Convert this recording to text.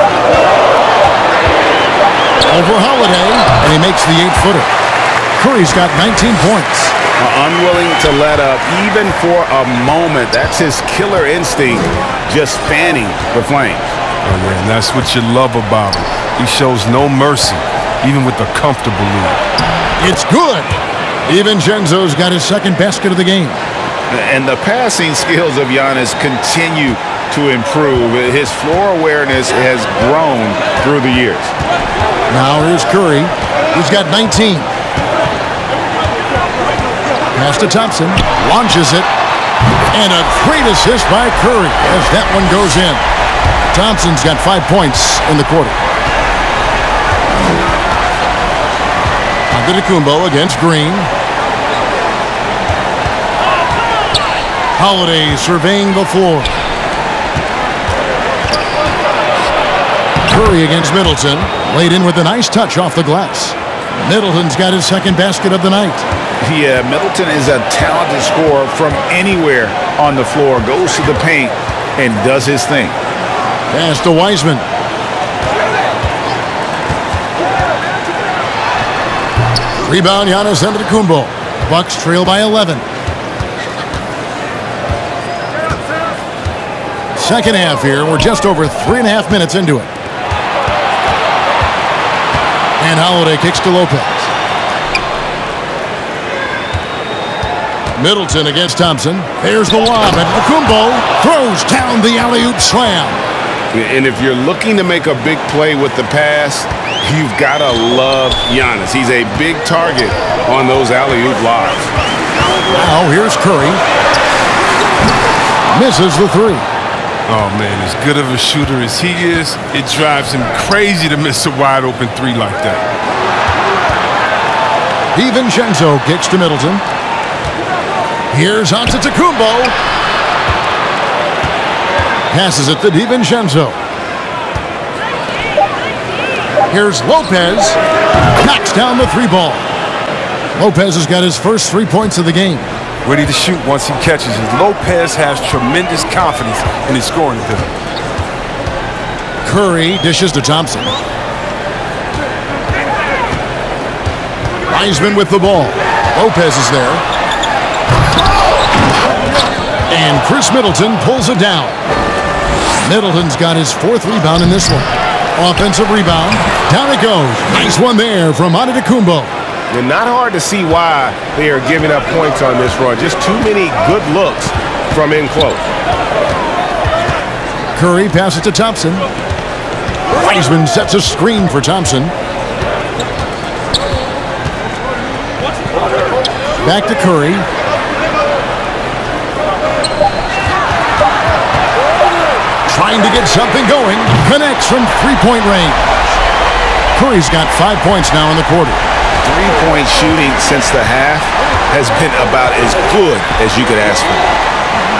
Over Holiday, and he makes the eight-footer. Curry's got 19 points. Unwilling to let up even for a moment. That's his killer instinct, just fanning the flames. Oh, yeah, and that's what you love about him. He shows no mercy, even with a comfortable lead. It's good. DiVincenzo's got his second basket of the game. And the passing skills of Giannis continue to improve. His floor awareness has grown through the years. Now here's Curry. He's got 19. Pass to Thompson. Launches it. And a great assist by Curry as that one goes in. Thompson's got five points in the quarter. Antetokounmpo against Green. Holiday surveying the floor. Curry against Middleton. Laid in with a nice touch off the glass. Middleton's got his second basket of the night. Yeah, uh, Middleton is a talented scorer from anywhere on the floor. Goes to the paint and does his thing. Pass to Wiseman. Rebound, Giannis Antetokounmpo. Bucks trail by 11. Second half here. We're just over three and a half minutes into it. And Holiday kicks to Lopez. Middleton against Thompson. There's the lob. And Kumbo throws down the alley-oop slam. And if you're looking to make a big play with the pass, you've got to love Giannis. He's a big target on those alley-oop lobs. Now here's Curry. Misses the three. Oh, man, as good of a shooter as he is, it drives him crazy to miss a wide-open three like that. DiVincenzo kicks to Middleton. Here's Antetokounmpo. Passes it to DiVincenzo. Here's Lopez. Knocks down the three ball. Lopez has got his first three points of the game. Ready to shoot once he catches it. Lopez has tremendous confidence in his scoring ability. Curry dishes to Thompson. Wiseman with the ball. Lopez is there. And Khris Middleton pulls it down. Middleton's got his fourth rebound in this one. Offensive rebound. Down it goes. Nice one there from Antetokounmpo. And not hard to see why they are giving up points on this run. Just too many good looks from in close. Curry passes to Thompson. Wiseman sets a screen for Thompson. Back to Curry. Trying to get something going. Connects from three-point range. Curry's got five points now in the quarter. Three-point shooting since the half has been about as good as you could ask for.